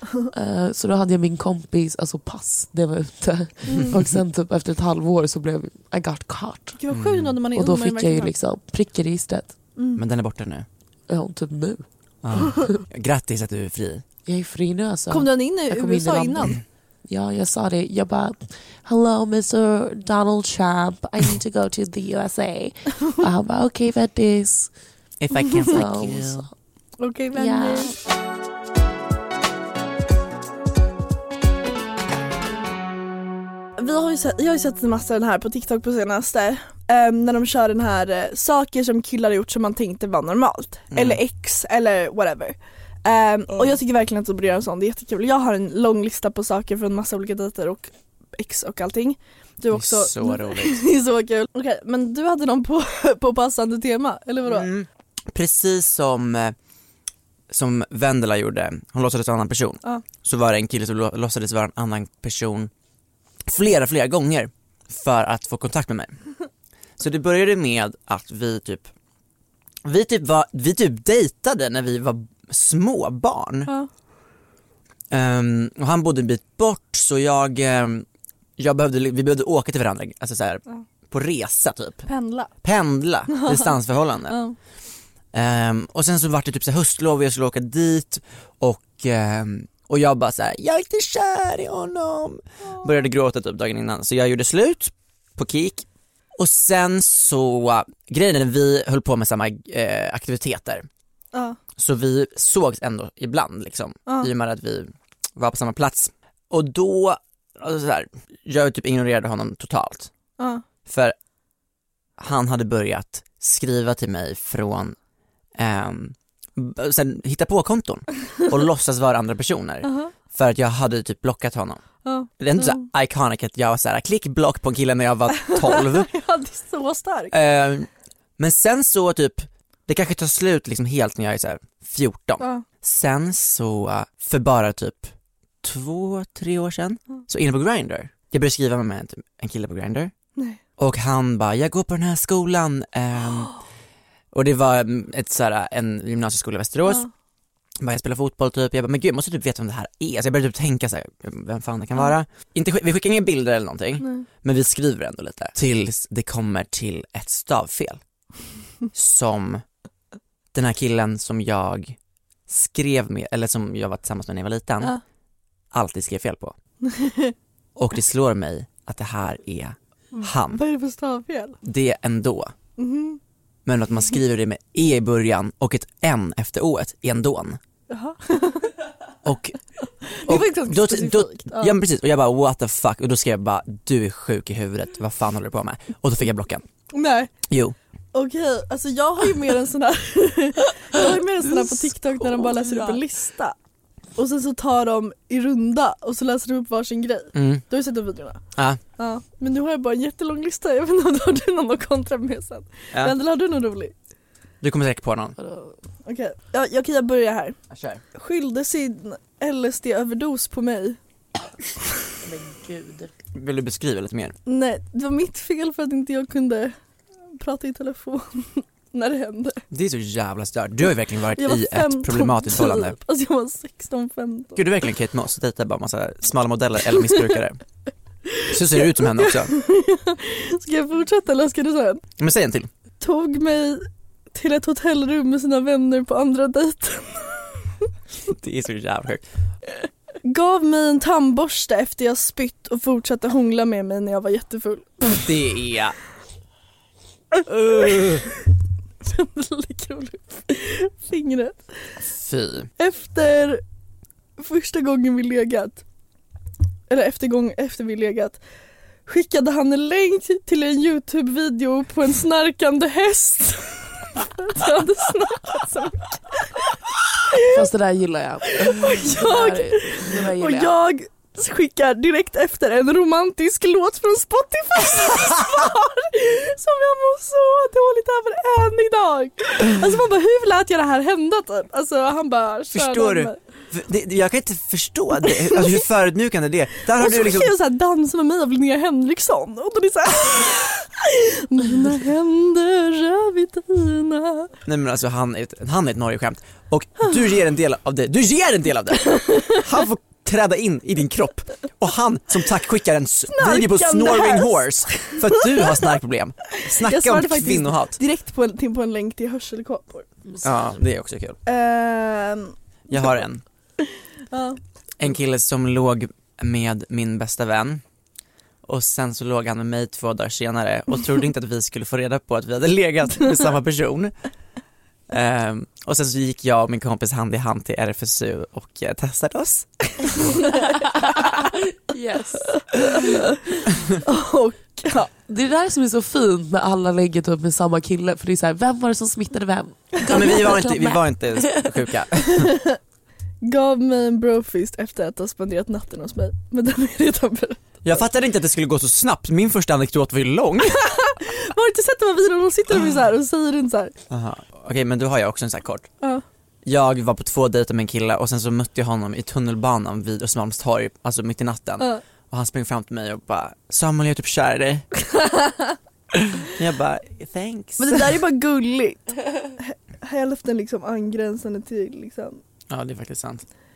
Eh, så då hade jag min kompis alltså pass när jag var ute. Mm. Och sen typ efter ett halvår så blev I got caught. Gud vad Mm. sjukt när man är Och då ung, man är fick jag ju verkligen- liksom prick i registret. Mm. Men den är borta nu. Ja, typ nu. Ah. Grattis att du är fri. Jag är fri nu alltså. Kom den in i Jag kom in i USA landet. innan? Ja, jag sa det. Jag bara, hello Mr Donald Trump, I need to go to the USA. Och han bara, okej okay, vettis. If I can fuck you. Okej vänner. Ja. Vi har ju sett, jag har ju sett en massa den här på TikTok på senaste. Ehm, när de kör den här eh, saker som killar har gjort som man tänkte var normalt. Mm. Eller ex eller whatever. Ehm, Och jag tycker verkligen att du borde göra en sån, det är jättekul. Jag har en lång lista på saker från massa olika dejter och ex och allting. Du Det är också. så roligt. det är så kul. Okej men du hade någon på, på passande tema, eller vadå? Mm. Precis som, eh, som Vendela gjorde, hon låtsades vara en annan person. Ja. Så var det en kille som lå- låtsades vara en annan person flera, flera gånger för att få kontakt med mig. Så det började med att vi typ, vi typ, var, vi typ dejtade när vi var små barn. Ja. Ehm, och han bodde en bit bort så jag, ehm, jag behövde, vi behövde åka till varandra, alltså så här, Ja. på resa typ. Pendla. Pendla, distansförhållande. Ja. Ehm, och sen så var det typ så här höstlov och jag skulle åka dit och, ehm, och jag bara såhär, jag är inte kär i honom. Började gråta typ dagen innan så jag gjorde slut på Kik. Och sen så, grejen är att vi höll på med samma eh, aktiviteter. Ja. Så vi sågs ändå ibland liksom, Ja. i och med att vi var på samma plats. Och då, alltså så här, jag typ ignorerade honom totalt. Ja. För han hade börjat skriva till mig från, ehm, b- sen hitta på-konton och låtsas vara andra personer. Aha. För att jag hade typ blockat honom. Uh-huh. Ja. Det är inte så här iconic att jag var såhär, klick block på en kille när jag var 12. ja det är så starkt. Ehm, men sen så typ, det kanske tar slut liksom helt när jag är såhär 14. Ja. Sen så, eh, för bara typ två, tre år sedan, så inne på Grindr. Jag började skriva med en, typ, en kille på Grindr. Nej. Och han bara, jag går på den här skolan. ehm, och det var mm, ett, såhär, en gymnasieskola i Västerås. Ja. Han bara, jag spelar fotboll typ. Jag bara, men gud jag måste typ veta vem det här är. Så jag började typ tänka såhär, vem fan det kan vara. Inte, sk- vi skickar inga bilder eller någonting, Nej. men vi skriver ändå lite. Tills det kommer till ett stavfel. som den här killen som jag skrev med, eller som jag var tillsammans med när jag var liten, Ja. alltid skrev fel på. och det slår mig att det här är han. Mm. Vad är det för stavfel? Det ändå. Mhm. Men att man skriver det med E i början och ett N efter Ået, ändån. Jaha. Och, Det är och faktiskt ganska då, då, specifikt. Ja. ja men precis, och jag bara what the fuck och då skrev jag bara du är sjuk i huvudet, vad fan håller du på med? Och då fick jag blocken. Nej. Jo, Okej, alltså jag har ju mer en sån här Jag har ju mer en sån här på TikTok när de bara läser upp en lista Och sen så tar de i runda och så läser de upp varsin grej mm. Du har ju sett de videorna? Ja. Ja, men nu har jag bara en jättelång lista, jag vet inte om du har du någon att kontra med sen? Ja. Vendela har du någon rolig? du kommer säkert på någon. Okej, ja, jag kan jag börja här Kör. Skyllde sin LSD-överdos på mig Gud. Vill du beskriva lite mer? Nej, det var mitt fel för att inte jag kunde prata i telefon när det hände Det är så jävla stört, du har ju verkligen varit Jag var i ett 15 problematiskt typ. förhållande. Alltså jag var 16-15 Gud du är verkligen Kate Moss, dejtar bara massa smala modeller eller missbrukare. Så ser du ut som henne också. Ska jag fortsätta eller ska du säga? Men säg en till. Tog mig till ett hotellrum med sina vänner på andra dejten. Det är så jävla sjukt. Gav mig en tandborste efter jag spytt och fortsatte hångla med mig när jag var jättefull. Det är... Uh, Ligger och lyfter Fingret. fy. Efter första gången vi legat, eller efter gång efter vi legat, skickade han en länk till en Youtube-video Typ på en snarkande häst. Jag hade snarkat så mycket. Fast Alltså, det där gillar jag. jag- Det där, det där gillar Och jag. jag skickar direkt efter en romantisk låt från Spotify som svar som jag mår så dåligt över än idag. Alltså man bara hur lät jag det här hända typ? Alltså han bara körde Förstår du? mig. För Det, det- jag kan inte förstå det, alltså, hur förödmjukande det är. Där har Och så du skickar liksom, jag såhär dansa med mig av Linnea Henriksson och då är det såhär Mina händer rör vid dina nej men alltså han är ett, han är ett Norge-skämt. Och du ger en del av det, du ger en del av det! Han får träda in i din kropp och han som tack skickar en s- video på Snarkande Snoring häst. Horse för att du har snarkproblem. Jag Snacka om svarade faktiskt kvinnohat. direkt på en, till- på en länk till hörselkåpor. Ja, det är också kul. Ehm, Jag har en. ja. En kille som låg med min bästa vän och sen så låg han med mig två dagar senare och trodde inte att vi skulle få reda på att vi hade legat med samma person. Ehm, och sen så gick jag och min kompis hand i hand till RFSU och eh, testade oss. Yes. Och Ja, det är det här som är så fint med alla lägger typ med samma kille för det är så här, vem var det som smittade vem? Ja, men vi var inte, vi var inte sjuka. gav mig en brofist efter att ha spenderat natten hos mig. Men den är redan berättad. Jag fattade inte att det skulle gå så snabbt, min första anekdot var ju lång. Har du inte sett de här videorna? De sitter de ju så här och säger inte så här. Aha. Okej men du har jag också en sån här kort. Ja. Jag var på två dejter med en kille och sen så mötte jag honom i tunnelbanan vid Östermalmstorg, alltså mitt i natten. Ja. Och han sprang fram till mig och bara “Samuel jag är typ kär i dig”. jag bara “thanks”. Men det där är bara gulligt. H- Hälften liksom angränsande till liksom Ja det är faktiskt sant.